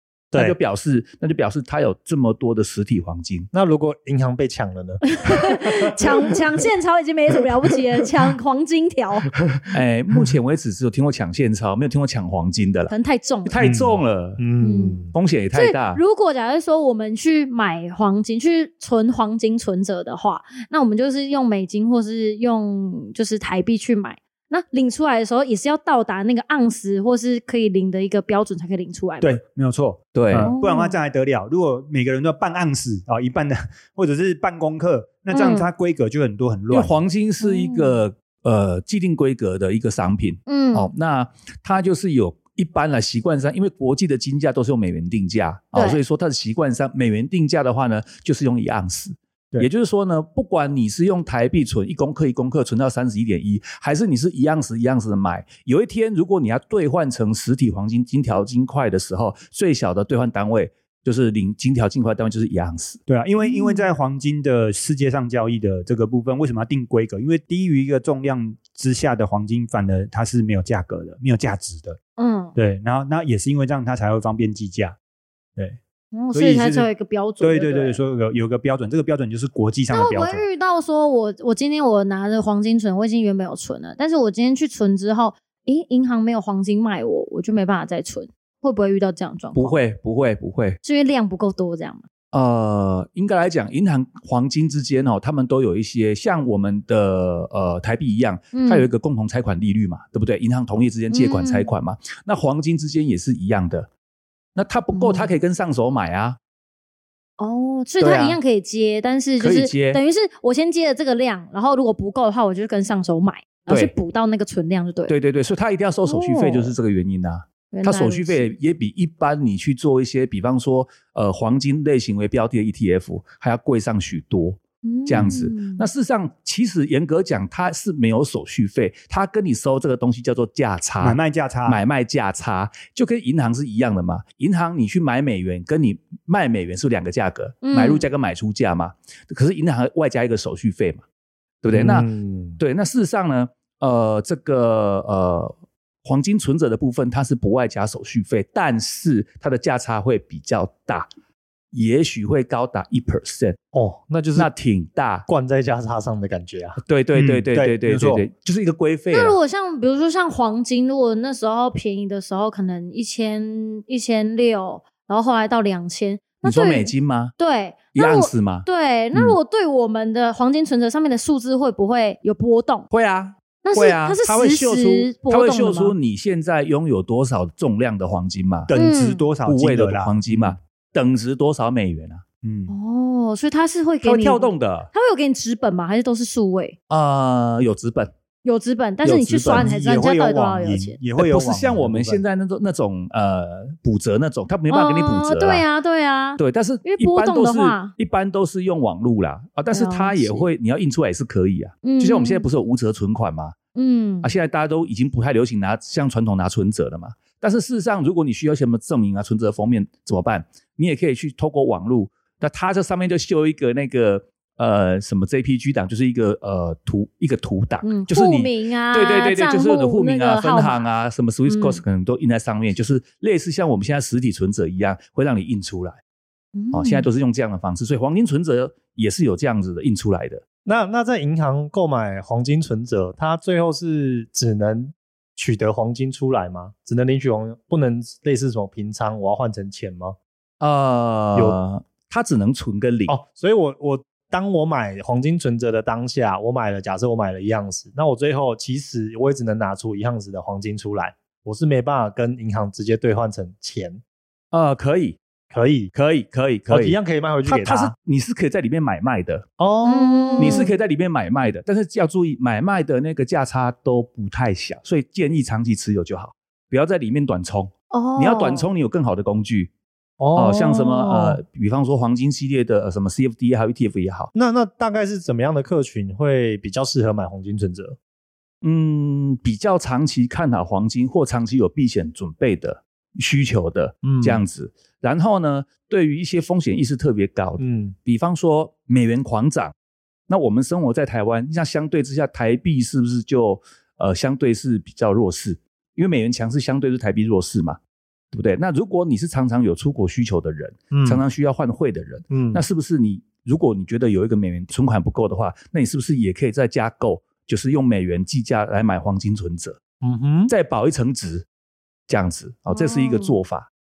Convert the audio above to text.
对那就表示，那就表示他有这么多的实体黄金。那如果银行被抢了呢？抢抢现钞已经没什么了不起了，抢黄金条可 哎，目前为止只有听过抢现钞，没有听过抢黄金的了，能太重了。太重了，嗯嗯，风险也所以太大，。如果假如说我们去买黄金、去存黄金存折的话，那我们就是用美金或是用就是台币去买。那领出来的时候，也是要到达那个盎司或是可以领的一个标准才可以领出来嘛。对，没有错。对，哦嗯不然的话这样还得了？如果每个人都要半盎司啊、一半的，或者是半公克，那这样嗯它规格就很多很因为乱。黄金是一个呃既定规格的一个商品，嗯，哦，那它就是有一般来习惯上，因为国际的金价都是用美元定价，哦，对所以说它的习惯上美元定价的话呢，就是用一盎司。对也就是说呢，不管你是用台币存一公克一公克存到三十一点一，还是你是一盎司一盎司的买，有一天如果你要兑换成实体黄金金条金块的时候，最小的兑换单位就是零金条金块单位就是一盎司。对啊，因为因为嗯在黄金的世界上交易的这个部分，为什么要定规格？因为低于一个重量之下的黄金，反而它是没有价格的，没有价值的。嗯，对，然后那也是因为这样，它才会方便计价。哦所所以以它是才有一个标准。对对对了对，所以有个有个标准，这个标准就是国际上那的会不标会准。遇到说我我今天我拿着黄金存，我已经原本有存了，但是我今天去存之后，咦，银行没有黄金卖我，我就没办法再存，会不会遇到这样的状况？不，会，不会，不会。是因为量不够多这样吗？呃，应该来讲，银行黄金之间哦，他们都有一些像我们的呃台币一样，嗯它有一个共同拆款利率嘛，对不对？银行同业之间借款拆款嘛，那黄金之间也是一样的。那它不够，嗯它可以跟上手买啊。哦，所以对它啊一样可以接，但是就可以是接等于是我先接了这个量，然后如果不够的话，我就跟上手买，然后去对补到那个存量就对了。对对对，所以它一定要收手续费，哦就是这个原因啊。原来它如此，手续费也比一般你去做一些，比方说呃黄金类型为标的的 ETF 还要贵上许多。这样子嗯那事实上，其实严格讲，它是没有手续费，它跟你收这个东西叫做价差买卖价啊差，买卖价差就跟银行是一样的嘛。银行你去买美元，跟你卖美元是两个价格，嗯买入价跟买出价嘛。可是银行还外加一个手续费嘛，对不对？那嗯对，那事实上呢，呃，这个呃黄金存折的部分它是不外加手续费，但是它的价差会比较大，也许会高达一 percent，哦，那就是那挺大。灌在加差上的感觉啊。 对对对嗯对对对对没错对对，就是一个规费啊。那如果像比如说像黄金，如果那时候便宜的时候，可能一千一千六，然后后来到两千，那你说对于美金吗？对，一那盎我司吗？对，那嗯如果对我们的黄金存折上面的数字会不会有波动？会啊，那会是、啊，它它会是秀出实时，它波会动秀的出吗？你现在拥有多少重量的黄金嘛，等值嗯多少部位金的额啦？黄金嘛，等值多少美元啊？嗯，哦，所以它是会给它会你跳动，的，它会有给你纸本吗？还是都是数位？呃，有纸本，有纸本，但是有你去纸本刷，你才知道也你家会到有底多少网有银钱，。也会有哎不网银是的像我们部分现在那种那种呃补折那种，它没办法给你补哦折，对。啊，对啊，对，但是因为一波般动都的是话一般都是用网路啦啊，但是它也了解会，你要印出来也是可以啊。嗯，就像我们现在不是有无折存款吗？嗯啊，现在大家都已经不太流行拿像传统拿存折了嘛。但是事实上，如果你需要什么证明啊，存折封面怎么办？你也可以去透过网络，那它这上面就秀一个那个呃什么 JPG 档，就是一个呃图一个图档，嗯，就是户你。名啊，对对对对，账就是你的户那名个啊、分号码行啊、什么 Swiss 嗯 Cost 可能都印在上面，就是类似像我们现在实体存折一样，会让你印出来哦。现在嗯都是用这样的方式，所以黄金存折也是有这样子的印出来的。那那在银行购买黄金存折，它最后是只能取得黄金出来吗？只能领取黄，不能类似什么平仓，我要换成钱吗？呃，有，它只能存跟零哦，所以我我当我买黄金存折的当下，我买了，假设我买了一盎司，那我最后其实我也只能拿出一盎司的黄金出来，我是没办法跟银行直接兑换成钱，呃，可以，可以，可以，可以，哦可以，一样可以卖回去它给它是你是可以在里面买卖的，哦，嗯你是可以在里面买卖的，但是要注意买卖的那个价差都不太小，所以建议长期持有就好，不要在里面短冲。哦，你要短冲，你有更好的工具哦、像什么呃，比方说黄金系列的、呃、什么 CFD 还有 ETF 也好，那那大概是怎么样的客群会比较适合买黄金存折？嗯，比较长期看好黄金或长期有避险准备的需求的嗯这样子。然后呢，对于一些风险意识特别高的，嗯，比方说美元狂涨，那我们生活在台湾，那相对之下，台币是不是就呃相对是比较弱势？因为美元强势，相对是台币弱势嘛，对不对？那如果你是常常有出国需求的人，嗯常常需要换汇的人，嗯，那是不是你如果你觉得有一个美元存款不够的话，那你是不是也可以再加购，就是用美元计价来买黄金存折，嗯哼，再保一层值，这样子哦，这是一个做法。